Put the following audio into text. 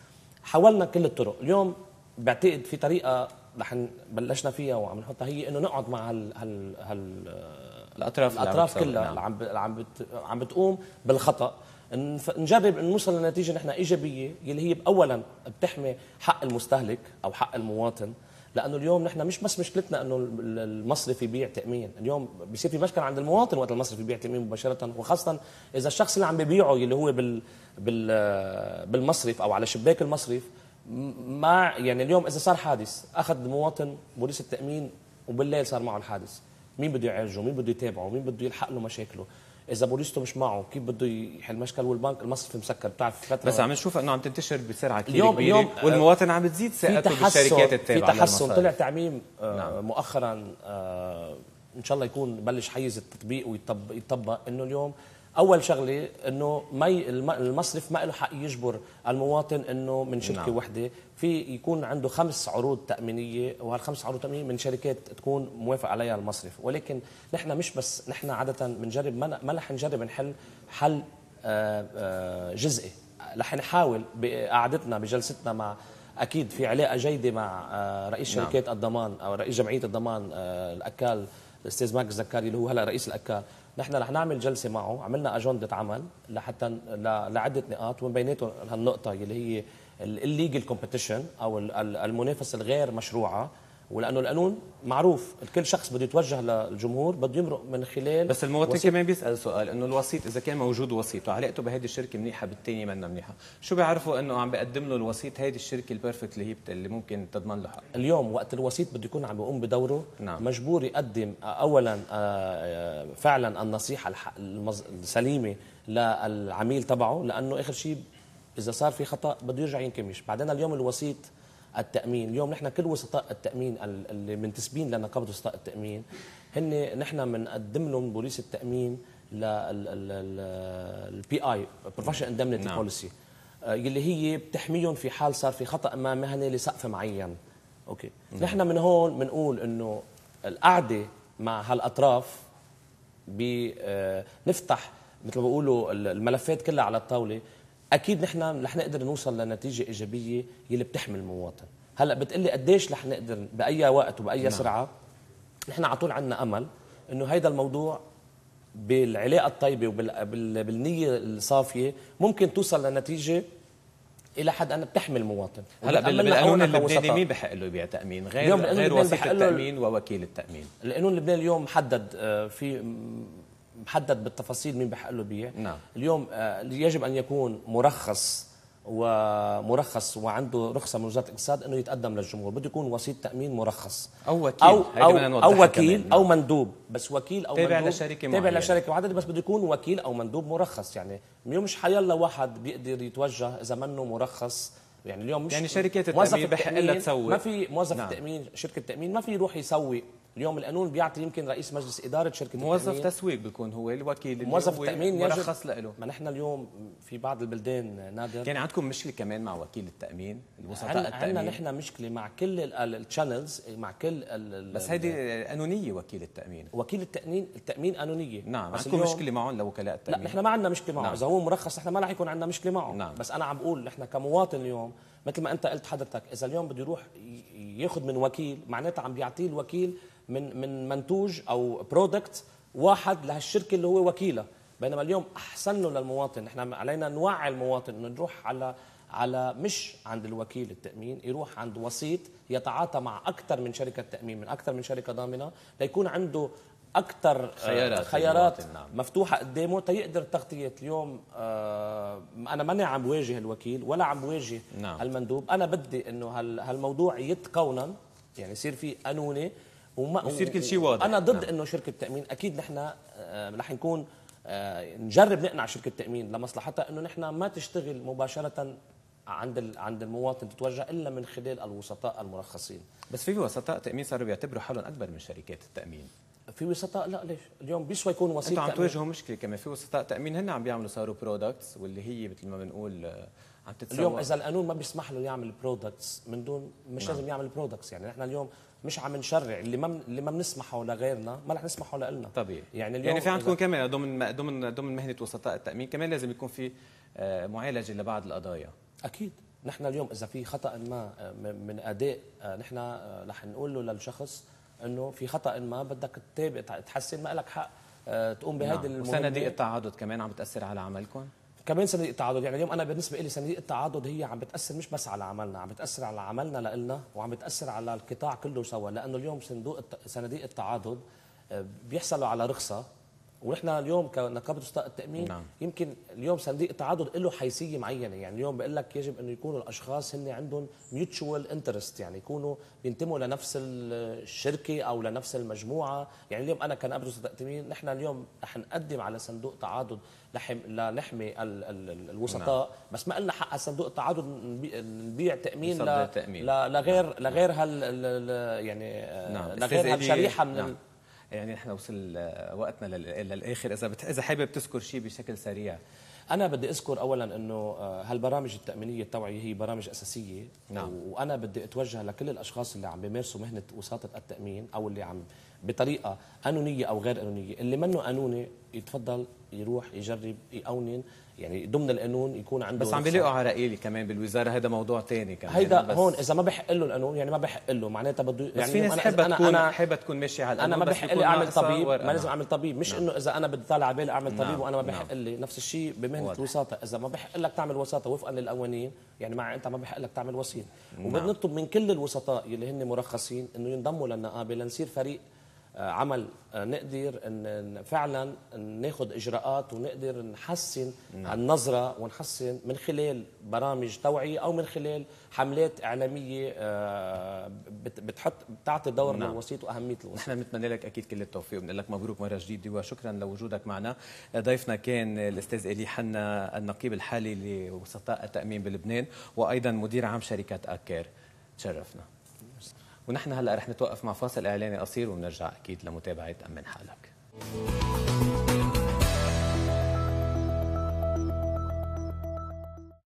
حاولنا كل الطرق اليوم بعتقد في طريقة رح بلشنا فيها وعم نحطها هي إنه نقعد مع هال هال هال الأطراف بتسوق، كلها نعم. اللي عم اللي عم بت... عم بتقوم بالخطأ نجرب إن نوصل لنتيجة نحن إيجابية يلي هي اولا بتحمي حق المستهلك أو حق المواطن لأنه اليوم نحن مش بس مشكلتنا إنه ال- المصرف يبيع تأمين. اليوم بصير في مشكلة عند المواطن وقت المصرف يبيع تأمين مباشرة وخاصه إذا الشخص اللي عم بيبيعه اللي هو بال بال بالمصرف أو على شباك المصرف ما يعني اليوم إذا صار حادث أخذ مواطن بوليس التأمين وبالليل صار معه الحادث. مين بده يعالجه؟ مين بده يتابعه؟ مين بده يلحق له مشاكله؟ إذا بوليسته مش معه كيف بده يحل مشكل والبنك المصرف مسكر بتعرف فتره بس عم نشوف إنه عم تنتشر بسرعة كثير اليوم- كبيره اليوم، آه، والمواطن عم بتزيد في ثقته تحسن بالشركات في التابعه تحسن للمصارف. طلع تعميم آه نعم. مؤخرا آه إن شاء الله يكون بلش حيز التطبيق ويطبق يطبق إنه اليوم أول شغلة إنه ما المصرف ما له حق يجبر المواطن إنه من شركة نعم. نعم. وحدة في يكون عنده خمس عروض تأمينية وهالخمس عروض تأمينية من شركات تكون موافق عليها المصرف ولكن نحن مش بس نحن عادة بنجرب ما ما رح نجرب نحل حل آه، آه، جزئي رح نحاول بقعدتنا بجلستنا مع أكيد في علاقة جيدة مع آه، رئيس نعم. شركات الضمان أو رئيس جمعية الضمان الأكال الأستاذ ماجد زكاري اللي هو هلا رئيس الأكال نحن رح نعمل جلسة معه. عملنا اجنده عمل لحتى لعدة نقاط ومن بيناتهم هالنقطة اللي هي الليجل كومبيتيشن أو ال- ال- المنافسة الغير مشروعة. ولأنه القانون معروف كل شخص بده يتوجه للجمهور بده يمرق من خلال بس المواطن. كمان بيسأل سؤال إنه الوسيط إذا كان موجود وسيط وعلاقته بهيدي الشركة منيحة بالثانيه منا منيحة شو بيعرفوا إنه عم بيقدم له الوسيط هيدي الشركة البيرفكت اللي هي. اللي ممكن تضمن له حق اليوم وقت الوسيط بده يكون عم بيقوم بدوره نعم. مجبور يقدم اولا آه، آه، فعلا النصيحة السليمة للعميل تبعه لأنه آخر شيء إذا صار في خطأ بده يرجع ينكمش بعدين اليوم الوسيط التأمين. اليوم نحن كل وسطاء التأمين ال- اللي منتسبين لنقابه وسطاء التأمين هن نحن بنقدم لهم بوليس التأمين للبي اي بروفيشنال اندمنتي نعم. بوليسي اللي هي بتحميهم في حال صار في خطأ ما مهني لسقف معين. أوكي. نحن من هون بنقول إنه القعدة مع هالأطراف بنفتح مثل ما بيقولوا الملفات كلها على الطاولة أكيد نحن رح نقدر نوصل لنتيجة إيجابية يلي بتحمي المواطن هلأ بتقلي قديش رح نقدر بأي وقت وبأي نعم. سرعة؟ نحن على طول عندنا أمل إنه هيدا الموضوع بالعلاقة الطيبة وبالنيه الصافية ممكن توصل لنتيجة إلى حد أن بتحمي المواطن هلأ بالقانون اللبناني. مين بحق له يبيع تأمين؟ غير اليوم غير وسيط التأمين ووكيل التأمين. القانون اللبناني اليوم محدد آه، في محدد بالتفاصيل مين بحق له يبيع نعم. اليوم آه، يجب أن يكون مرخص ومرخص وعنده رخصة من وزارة الاقتصاد إنه يتقدم للجمهور بده يكون وسيط تأمين مرخص أو وكيل. أو أو, أو وكيل كمان. أو مندوب بس وكيل أو تابع مندوب لشركة تابع. لشركة معينة بس بده يكون وكيل أو مندوب مرخص يعني اليوم مش حيلا واحد بيقدر يتوجه إذا منه مرخص يعني اليوم مش يعني شركات موظف التأمين بحق لها تسوق. ما في موظف نعم. التأمين شركة التأمين ما في يروح يسوق اليوم القانون بيعطي يمكن رئيس مجلس إدارة شركة موظف التامين تسويق بيكون هو الوكيل موظف التأمين مرخص له ما نحن اليوم في بعض البلدان نادر. كان عندكم مشكلة كمان مع وكيل التأمين الوسطاء عندنا عندنا التأمين؟ نحن مشكلة مع كل الشانلز مع كل ال- ال- بس هيدي قانونيه وكيل التأمين. وكيل التامين التأمين قانونيه نعم بس عندكم مشكلة معهم لوكلاء لا التأمين. نحن ما عندنا مشكلة معه نعم. إذا هو مرخص نحن ما رح يكون عندنا مشكلة معه نعم. بس أنا عم بقول نحن كمواطن اليوم مثل ما أنت قلت حضرتك إذا اليوم بده يروح ياخذ من وكيل معناتها عم بيعطيه الوكيل من من منتوج أو برودكت واحد لهالشركة اللي هو وكيلها. بينما اليوم أحسن له للمواطن. نحن علينا نوعي المواطن إنه نروح على على مش عند الوكيل التأمين يروح عند وسيط يتعاطى مع أكثر من شركة تأمين من أكثر من شركة ضامنة ليكون عنده أكثر خيارات خيارات للمواطن، نعم. مفتوحة قدامه تيقدر تغطية اليوم آه أنا ماني عم بواجه الوكيل ولا عم بواجه نعم. المندوب أنا بدي إنه هال هالموضوع يتقونن يعني يصير في قانوني وما ويصير كل شيء واضح. أنا ضد نعم. إنه شركة تأمين أكيد نحن آه رح نكون آه نجرب نقنع شركة تأمين لمصلحتها إنه نحن ما تشتغل مباشرة عند عند المواطن تتوجه إلا من خلال الوسطاء المرخصين بس في وسطاء تأمين صاروا بيعتبروا حالهم أكبر من شركات التأمين في وسطاء؟ لا ليش؟ اليوم بيسوى يكون وسيط أنتوا عم. تواجهوا مشكلة كمان. في وسطاء تأمين هن عم بيعملوا صاروا برودكتس واللي هي مثل ما بنقول آه، عم تتسوق. اليوم إذا القانون ما بيسمح له يعمل برودكتس من دون مش لازم يعمل برودكتس يعني. نحن اليوم مش عم نشرع اللي ما اللي ما بنسمحه لغيرنا ما رح نسمحه لنا طبيعي. يعني اليوم يعني في عندكم إذا- كمان ضمن ضمن ضمن مهنة وسطاء التأمين كمان لازم يكون في آه، معالجة لبعض القضايا. أكيد. نحن اليوم إذا في خطأ ما آه، من أداء نحن رح نقول له للشخص إنه في خطأ ما بدك تتابع تحسن ما لك حق آه، تقوم بهيدي نعم. المهمة. وصناديق التعاضد كمان عم بتأثر على عملكم؟ كمان صناديق التعاضد يعني اليوم أنا بالنسبة لي صناديق التعاضد هي عم بتأثر مش بس على عملنا عم بتأثر على عملنا لنا وعم بتأثر على القطاع كله سوا. لأنه اليوم صندوق صناديق التعاضد آه، بيحصلوا على رخصة ونحن اليوم كنقابة وسطاء التأمين نعم. يمكن اليوم صندوق التعاضد له حيثية معينة يعني اليوم بقول لك يجب انه يكونوا الأشخاص هن عندهم ميوتشوال انترست يعني يكونوا بينتموا لنفس الشركة أو لنفس المجموعة يعني اليوم أنا كنقابة وسطاء التأمين نحن اليوم رح نقدم على صندوق تعاضد لنحمي الوسطاء نعم. بس ما قلنا حق صندوق التعاضد نبيع تأمين لغير لغير هال يعني نعم. لغير هالشريحة من نعم. يعني نحن وصل وقتنا للآخر. إذا بت... إذا حابب تذكر شيء بشكل سريع. أنا بدي أذكر اولا إنه آه، هالبرامج التأمينية التوعية هي برامج أساسية. نعم. وأنا بدي أتوجه لكل الأشخاص اللي عم بيمارسوا مهنة وساطة التأمين أو اللي عم بطريقة قانونيه أو غير قانونيه اللي منه قانوني يتفضل يروح يجرب يقونن يعني ضمن القانون يكون عنده بس عم بيلاقوا عراقيل كمان بالوزارة هذا موضوع ثاني كمان. هيدا هون إذا ما بحق له القانون يعني ما بحق له معناتها بده يعني بس في ناس حابة تكون حابة تكون ماشية على القانون أنا ما بحق لي أعمل طبيب ما لازم أعمل طبيب. مش نعم. إنه إذا أنا بدي طالع على بالي أعمل طبيب نعم. وأنا ما بحق نعم. لي نفس الشيء بمهنة الوساطة. إذا ما بحق لك تعمل وساطة وفقا للقوانين يعني مع أنت ما بحق لك تعمل وسيط نعم. وبنطلب من كل الوسطاء اللي هن مرخصين إنه ينضموا للنقابة لنصير فريق عمل آه، نقدر ان فعلا ناخذ إجراءات ونقدر نحسن نعم. النظرة ونحسن من خلال برامج توعية أو من خلال حملات إعلامية آه، بتحط بتعطي دور نعم. للوسيط وأهمية الوسيط. نحن بنتمنى لك أكيد كل التوفيق. وبنقول لك مبروك مرة جديدة وشكرا لوجودك معنا. ضيفنا كان الأستاذ إلي حنا النقيب الحالي لوسطاء التأمين بلبنان وأيضا مدير عام شركة أكير. تشرفنا. ونحن هلا رح نتوقف مع فاصل إعلاني قصير ونرجع أكيد لمتابعة أمن حالك.